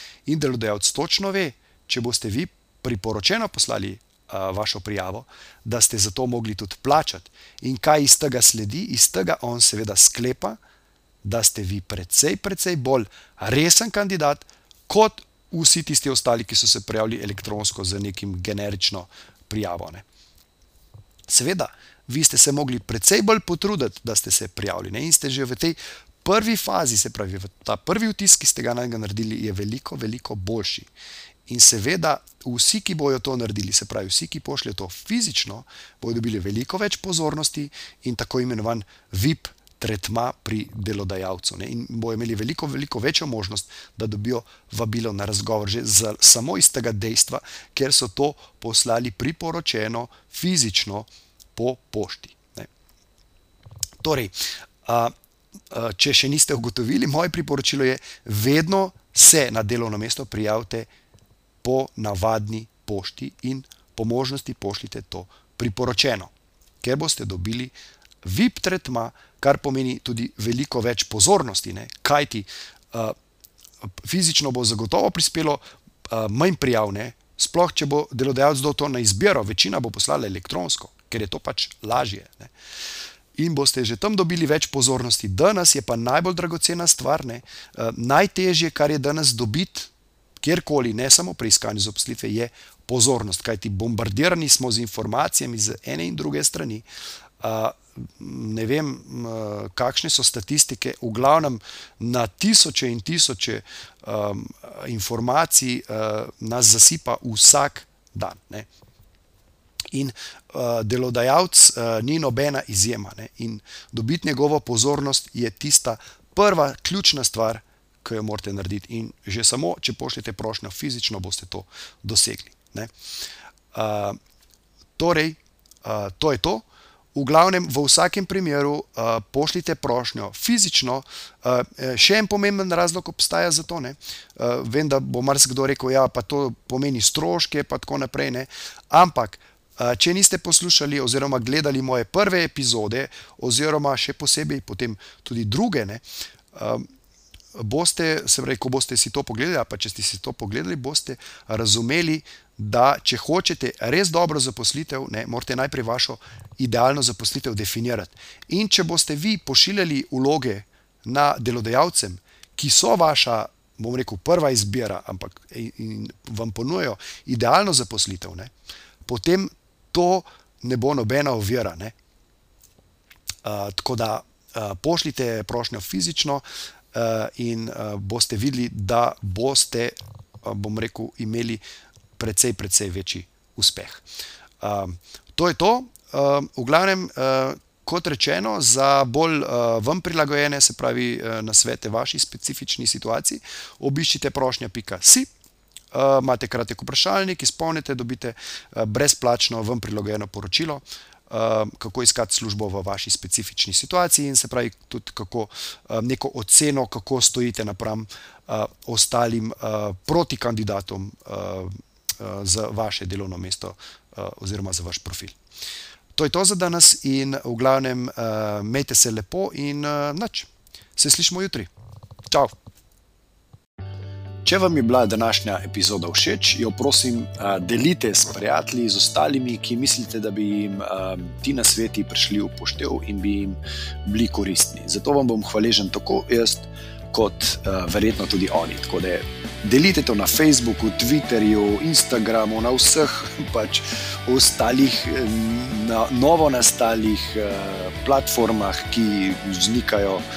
In delodajalec točno ve, če boste vi priporočeno poslali, uh, vašo prijavo, da ste za to mogli tudi plačati. In kaj iz tega sledi? Iz tega on seveda sklepa, da ste vi precej, precej bolj resen kandidat kot vsi tisti ostali, ki so se prijavili elektronsko z nekim generično prijavo. Ne. Seveda, vi ste se mogli precej bolj potruditi, da ste se prijavili ne? in ste že v tej prvi fazi, se pravi, ta prvi vtis, ki ste ga naredili, je veliko, veliko boljši. In seveda, vsi, ki bojo to naredili, se pravi, vsi, ki pošljajo to fizično, bodo dobili veliko več pozornosti in tako imenovan VIP tretma pri delodajalcu. Ne? In bojo imeli veliko, veliko večjo možnost, da dobijo vabilo na razgovor, že z, samo iz tega dejstva, ker so to poslali priporočeno fizično po pošti. Ne? Torej, a, a, če še niste ugotovili, moje priporočilo je, vedno se na delovno mesto prijavite po navadni pošti in po možnosti pošljite to priporočeno, ker boste dobili VIP tretma, kar pomeni tudi veliko več pozornosti, ne? kajti uh, fizično bo zagotovo prispelo uh, manj prijav, ne? sploh če bo delodajalec dal to na izbiro, večina bo poslala elektronsko, ker je to pač lažje. Ne? In boste že tam dobili več pozornosti. Danes je pa najbolj dragocena stvar, ne? Uh, najtežje, kar je danes dobiti kjerkoli, ne samo pri iskanju zaposlitve, je pozornost, kajti bombardirani smo z informacijami z ene in druge strani. Uh, ne vem, uh, kakšne so statistike, v glavnem na tisoče in tisoče um, informacij uh, nas zasipa vsak dan. Ne. In uh, delodajalec uh, ni nobena izjema. Ne. In dobiti njegovo pozornost je tista prva ključna stvar, ki jo morate narediti. In že samo, če pošljete prošnjo fizično, boste to dosegli. Uh, torej, uh, to je to. V glavnem, v vsakem primeru uh, pošljite prošnjo fizično. Uh, še en pomemben razlog obstaja za to. Uh, vem, da bo marsikdo rekel, da ja, to pomeni stroške, in tako naprej. Ne? Ampak, uh, če niste poslušali oziroma gledali moje prve epizode, oziroma še posebej potem tudi druge, ne, uh, boste, se pravi, ko boste si to pogledali, pa če ste si to pogledali, boste razumeli, da če hočete res dobro zaposlitev, ne, morate najprej vašo idealno zaposlitev definirati. In če boste vi pošiljali vloge na delodajalcem, ki so vaša, bom rekel, prva izbira, ampak in vam ponujajo idealno zaposlitev, ne, potem to ne bo nobena ovira. Uh, tako da uh, pošljite prošnjo fizično, uh, in uh, boste videli, da boste, uh, bom rekel, imeli precej, precej večji uspeh. To je to. V glavnem, kot rečeno, za bolj vam prilagojene, se pravi, na svete vaši specifični situaciji, obiščite prošnja.si. Uh, imate kratek vprašalnik, izpolnite, dobite uh, brezplačno vam prilagojeno poročilo, uh, kako iskati službo v vaši specifični situaciji, in se pravi, tudi kako um, neko oceno, kako stojite napram uh, ostalim uh, proti kandidatom uh, za vaše delovno mesto oziroma za vaš profil. To je to za danes, in v glavnem, imejte se lepo, in noč. Se slišmo jutri. Ciao! Če vam je bila današnja epizoda všeč, jo prosim, delite s prijatelji, z ostalimi, ki mislite, da bi jim ti na sveti prišli v poštev in bi jim bili koristni. Zato vam bom hvaležen tako jaz, kot verjetno tudi oni. Tako da delite to na Facebooku, Twitterju, Instagramu, na vseh pač ostalih, na novo nastalih platformah, ki vznikajo